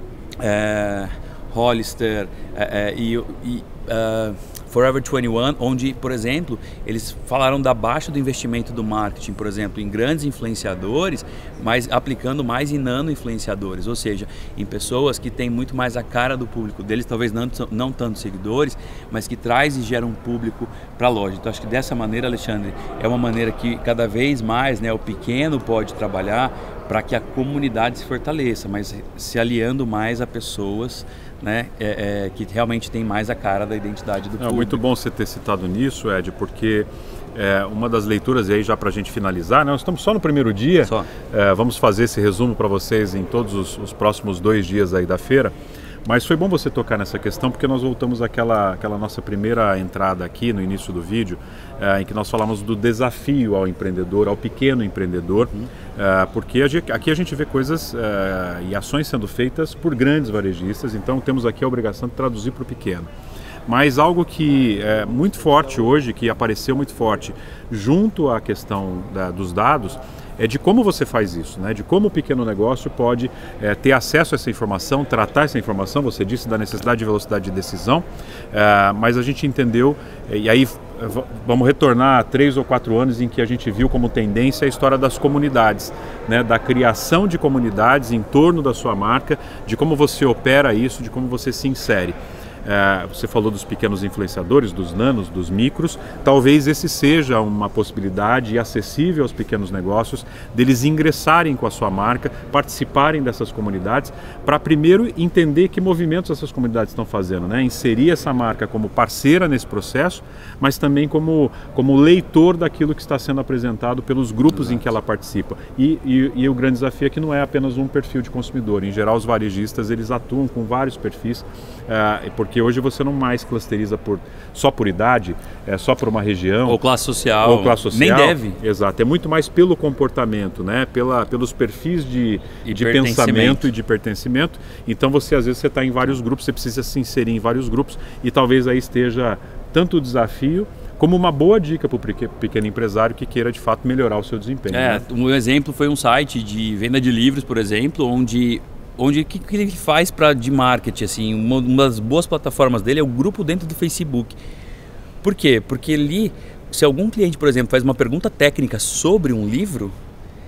é, Hollister é, é, e, e uh, Forever 21, onde, por exemplo, eles falaram da baixa do investimento do marketing, por exemplo, em grandes influenciadores, mas aplicando mais em nano influenciadores, ou seja, em pessoas que têm muito mais a cara do público deles, talvez não, não tanto seguidores, mas que traz e gera um público para a loja. Então acho que dessa maneira, Alexandre, é uma maneira que cada vez mais né, o pequeno pode trabalhar para que a comunidade se fortaleça, mas se aliando mais a pessoas né, é, é, que realmente tem mais a cara da identidade do é, público. Muito bom você ter citado nisso, Ed, porque é, uma das leituras, e aí já para a gente finalizar, né, nós estamos só no primeiro dia, é, vamos fazer esse resumo para vocês em todos os, os, próximos dois dias aí da feira, mas foi bom você tocar nessa questão porque nós voltamos àquela, àquela nossa primeira entrada aqui no início do vídeo, é, em que nós falamos do desafio ao empreendedor, ao pequeno empreendedor, uhum. é, porque aqui a gente vê coisas é, e ações sendo feitas por grandes varejistas, então temos aqui a obrigação de traduzir para o pequeno. Mas algo que é muito forte hoje, que apareceu muito forte junto à questão da, dos dados, é de como você faz isso, né? de como o pequeno negócio pode é, ter acesso a essa informação, tratar essa informação. Você disse da necessidade de velocidade de decisão, é, mas a gente entendeu, e aí vamos retornar a três ou quatro anos em que a gente viu como tendência a história das comunidades, né? da criação de comunidades em torno da sua marca, de como você opera isso, de como você se insere. É, você falou dos pequenos influenciadores, dos nanos, dos micros. Talvez esse seja uma possibilidade acessível aos pequenos negócios deles ingressarem com a sua marca, participarem dessas comunidades, para primeiro entender que movimentos essas comunidades estão fazendo, né? Inserir essa marca como parceira nesse processo, mas também como, como leitor daquilo que está sendo apresentado pelos grupos Exato. em que ela participa. E, e, e o grande desafio é que não é apenas um perfil de consumidor. Em geral, os varejistas eles atuam com vários perfis, uh, porque hoje você não mais clusteriza por, só por idade, é só por uma região. Ou classe social. Ou classe social. Nem deve. Exato. É muito mais pelo comportamento, né? Pela, pelos perfis de, de pensamento e de pertencimento. Então você às vezes você está em vários grupos, você precisa se inserir em vários grupos e talvez aí esteja tanto o desafio como uma boa dica para o pequeno empresário que queira de fato melhorar o seu desempenho. É, né? um exemplo foi um site de venda de livros, por exemplo, onde onde o que, que ele faz para de marketing assim uma, uma, das boas plataformas dele é o grupo dentro do Facebook. Por quê? Porque ali se algum cliente por exemplo faz uma pergunta técnica sobre um livro